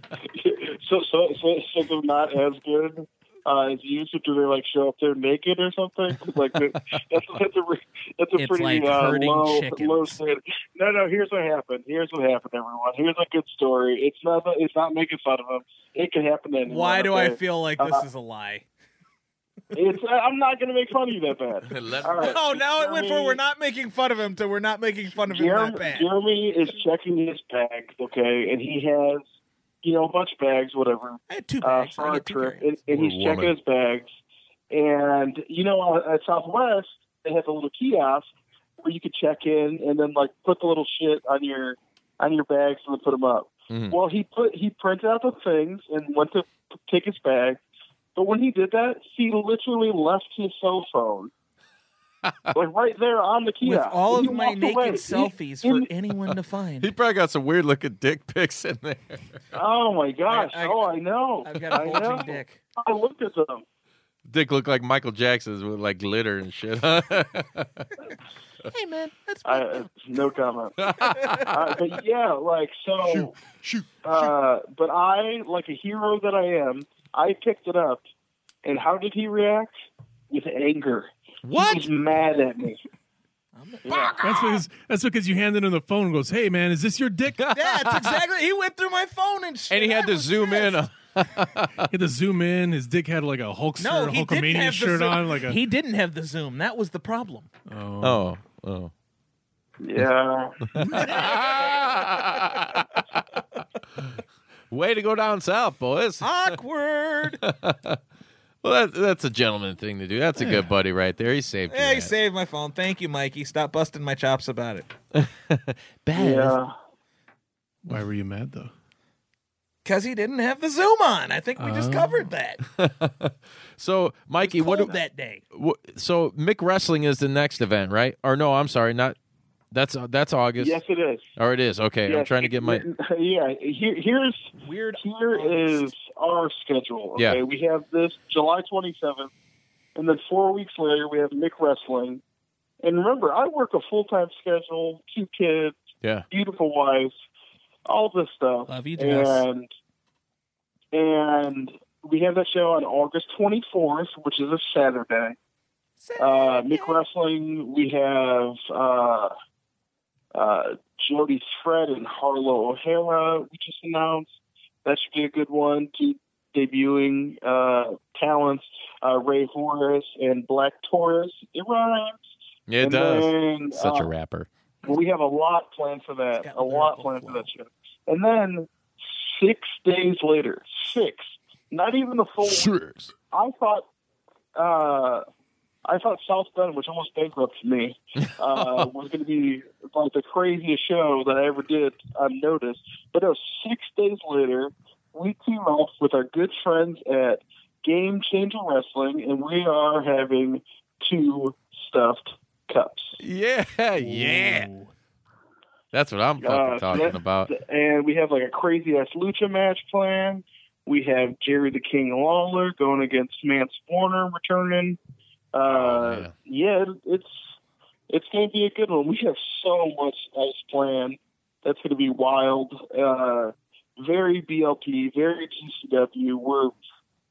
So so so, so they're not as good. Uh, as you so do they like show up there naked or something? Like that's that's a re- that's a It's pretty like uh, herding low chickens. low standard. No, no. Here's what happened. Here's what happened, everyone. Here's a good story. It's not it's not making fun of them. It could happen to anyone. Why do I okay? feel like Uh, this is a lie? It's. I'm not going to make fun of you that bad. All right. Oh, now it went Jeremy- from we're not making fun of him to we're not making fun of him Jeremy, that bad. Jeremy is checking his bags, okay, and he has, you know, a bunch of bags, whatever. I had two bags uh, for our trip, and, and he's Poor checking woman. his bags. And you know, uh, at Southwest, they have a little kiosk where you could check in and then like put the little shit on your on your bags and then put them up. Mhm. Well, he put he printed out the things and went to p- take his bag. But when he did that, he literally left his cell phone. like right there on the With kiosk. all And of he my walked naked away. He- selfies in- for anyone to find. He probably got some weird looking dick pics in there. Oh my gosh! oh, I know. I've got a bulging dick. I looked at them. Dick looked like Michael Jackson's with like glitter and shit. Hey man, that's I, uh, no comment. uh, but yeah, like so. Shoot, shoot, uh, But I, like a hero that I am, I picked it up, and how did he react? With anger. What? He's mad at me. That's because that's because you handed him the phone and goes, "Hey man, is this your dick?" yeah, that's exactly. He went through my phone and shit. And he had to zoom in. he had to zoom in. His dick had like a Hulkster, no, he didn't Hulkamania have the shirt zoom. on. Like a He didn't have the zoom. That was the problem. oh, oh. Yeah. Way to go down south, boys. Awkward. Well, that, that's a gentleman thing to do. That's a good buddy right there. He saved you. hey, he saved my phone. Thank you, Mikey. Stop busting my chops about it. Bad. Yeah. Why were you mad though? Because he didn't have the zoom on. I think we just Oh. covered that. So, Mikey, what do- Cold that day. Wha- so Mick Wrestling is the next event, right? Or no, I'm sorry, not. That's that's August. Yes, it is. Or it is. Okay, I'm Yes, trying to get my. Yeah, here, here's weird. Here is our schedule. Okay, Yeah. we have this July 27th, and then four weeks later we have Mick Wrestling. And remember, I work a full time schedule, two kids, Yeah. beautiful wife, all this stuff. Love you, Jess. and and we have that show on August 24th, which is a Saturday. Uh, Mick Wrestling. We have uh, uh, Jody Fred and Harlow O'Hara. We just announced that should be a good one. Two debuting uh, talents: uh, Ray Horace and Black Taurus. It rhymes. Yeah, it And does. then, Such uh, a rapper. We have a lot planned for that. A lot planned for that show. And then six days later, six, not even the full six. I thought, uh, I thought South Bend, which almost bankrupted me, uh, was going to be like the craziest show that I ever did on notice. But no, six days later, we team up with our good friends at Game Changer Wrestling, and we are having two stuffed cups. Yeah, yeah. That's what I'm fucking Uh, talking that- about. And we have like a crazy ass lucha match planned. We have Jerry the King Lawler going against Mance Warner returning. Uh, yeah, it, it's it's going to be a good one. We have so much else planned. That's going to be wild. Uh, very BLP, very GCW. We're